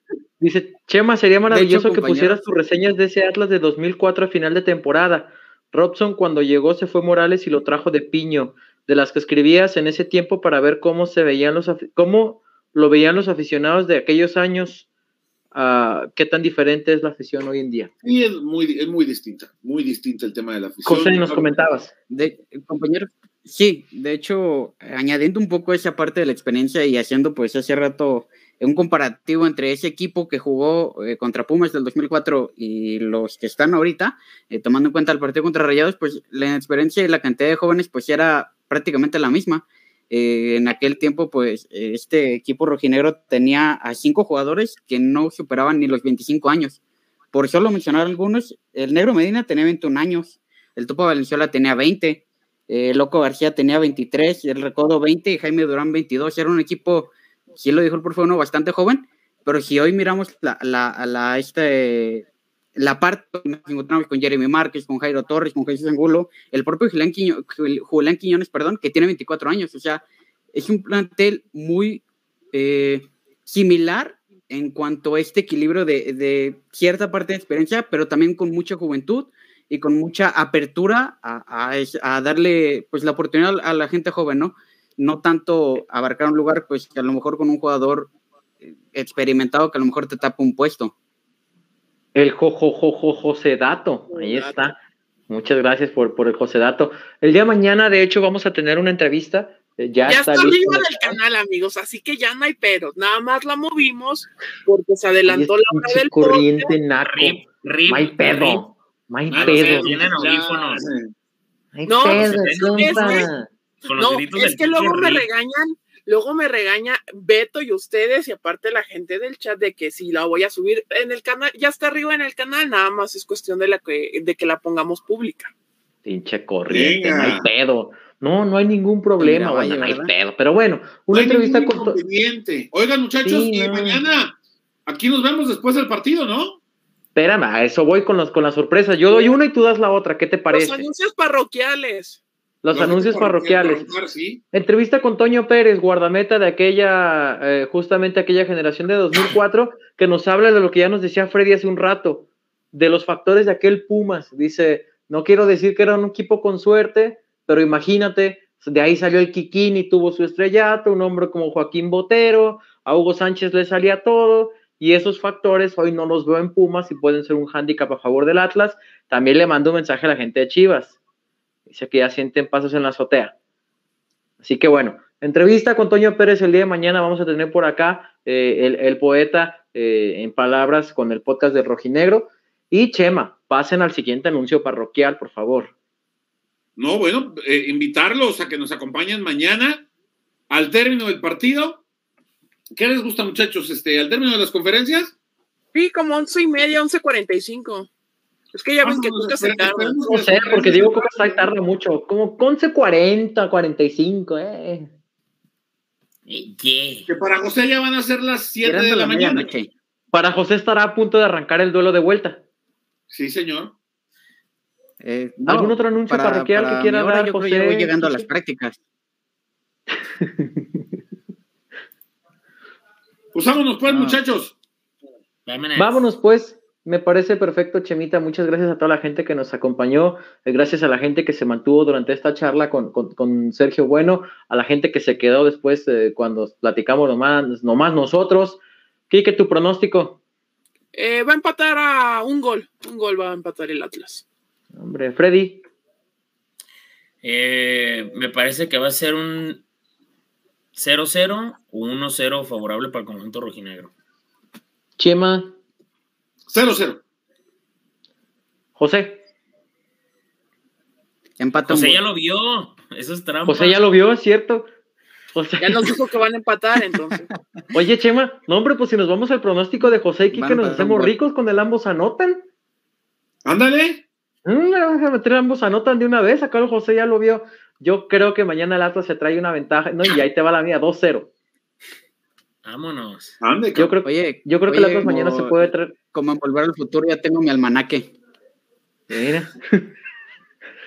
dice, Chema, sería maravilloso que pusieras tus reseñas de ese Atlas de 2004 a final de temporada. Robson cuando llegó se fue Morales y lo trajo de piño, de las que escribías en ese tiempo para ver cómo se veían los cómo lo veían los aficionados de aquellos años, uh, qué tan diferente es la afición hoy en día. Sí, es muy, es muy distinta, muy distinta el tema de la afición. José, nos comentabas. De, compañero, sí, de hecho, añadiendo un poco esa parte de la experiencia y haciendo pues hace rato un comparativo entre ese equipo que jugó eh, contra Pumas del 2004 y los que están ahorita, eh, tomando en cuenta el partido contra Rayados, pues la experiencia y la cantidad de jóvenes pues era prácticamente la misma. Eh, en aquel tiempo, pues este equipo rojinegro tenía a cinco jugadores que no superaban ni los 25 años. Por solo mencionar algunos, el Negro Medina tenía 21 años, el Topo Valenzuela tenía 20, eh, Loco García tenía 23, el Recodo 20 y Jaime Durán 22. Era un equipo, sí lo dijo el profe, uno bastante joven, pero si hoy miramos la, la, la, este, la parte con Jeremy Márquez, con Jairo Torres, con Jesús Angulo, el propio Julián, Julián Quiñones, perdón, que tiene 24 años, o sea, es un plantel muy eh, similar en cuanto a este equilibrio de, de, cierta parte de experiencia, pero también con mucha juventud y con mucha apertura a, a, darle pues la oportunidad a la gente joven, ¿no? No tanto abarcar un lugar, pues que a lo mejor con un jugador eh, experimentado que a lo mejor te tapa un puesto. El jojojojo José Dato, ahí está. Muchas gracias por, por el José Dato. El día de mañana, de hecho, vamos a tener una entrevista. Eh, ya, está, arriba del canal, amigos, así que ya no hay peros. Nada más la movimos porque se adelantó la hora del corriente naco. no hay pedo. No hay pedo. Tienen audífonos. No, no, es que luego me regañan, luego me regaña Beto y ustedes y aparte la gente del chat de que si la voy a subir en el canal, ya está arriba en el canal, nada más es cuestión de la que, de que la pongamos pública. Pinche corriente, no hay pedo. No, no hay ningún problema, vaya, no hay pedo. Pero bueno, una entrevista con. Oigan, muchachos, y mañana aquí nos vemos después del partido, ¿no? Espérame, a eso voy con, los, con las sorpresas. Yo doy una y tú das la otra. ¿Qué te parece? Los anuncios parroquiales. Los, anuncios parroquiales. Entrevista con Toño Pérez, guardameta de aquella, eh, justamente aquella generación de 2004, que nos habla de lo que ya nos decía Freddy hace un rato, de los factores de aquel Pumas. Dice, no quiero decir que era un equipo con suerte, pero imagínate, de ahí salió el Kikini, tuvo su estrellato, un hombre como Joaquín Botero, a Hugo Sánchez le salía todo, y esos factores hoy no los veo en Pumas y pueden ser un hándicap a favor del Atlas. También le mando un mensaje a la gente de Chivas. Dice que ya sienten pasos en la azotea. Así que bueno, entrevista con Toño Pérez el día de mañana. Vamos a tener por acá eh, el, poeta eh, en palabras con el podcast de Rojinegro. Y Chema, pasen al siguiente anuncio parroquial, por favor. No, bueno, eh, invitarlos a que nos acompañen mañana al término del partido ¿Qué les gusta, muchachos? Este, al término de las conferencias. Sí, como once y media, once cuarenta y cinco. Es que ya ven que nunca se tarda. No sé, porque digo que tarda mucho. Como once cuarenta, cuarenta y cinco, eh. Que para José ya van a ser las siete de la, mañana. Para José estará a punto de arrancar el duelo de vuelta. Sí, señor. Eh, ¿Algún otro anuncio parroquial que quiera dar, José? Yo voy llegando a las prácticas. Pues vámonos pues, muchachos. Vámonos. pues. Me parece perfecto, Chemita. Muchas gracias a toda la gente que nos acompañó. Eh, gracias a la gente que se mantuvo durante esta charla con, Sergio Bueno. A la gente que se quedó después eh, cuando platicamos nomás, nomás nosotros. Kike, tu pronóstico. Eh, va a empatar a un gol. Un gol va a empatar el Atlas. Hombre, Freddy. me parece que va a ser un 0-0 o 1-0 favorable para el conjunto rojinegro. Chema. 0-0. José. Empata José ya lo vio. Eso es trampa. José ya lo vio, es cierto. Ya nos dijo que van a empatar, entonces. Oye, Chema, no, hombre, pues si nos vamos al pronóstico de José y que nos hacemos ricos con el ambos anotan. Ándale. Mm, vamos a meter ambos anotan de una vez. Acá el José ya lo vio. Yo creo que mañana el Atlas se trae una ventaja. No, y ahí te va la mía, 2-0. Vámonos. Yo creo, oye, yo creo que el Atlas mañana se puede traer. Como en Volver al Futuro ya tengo mi almanaque. Mira.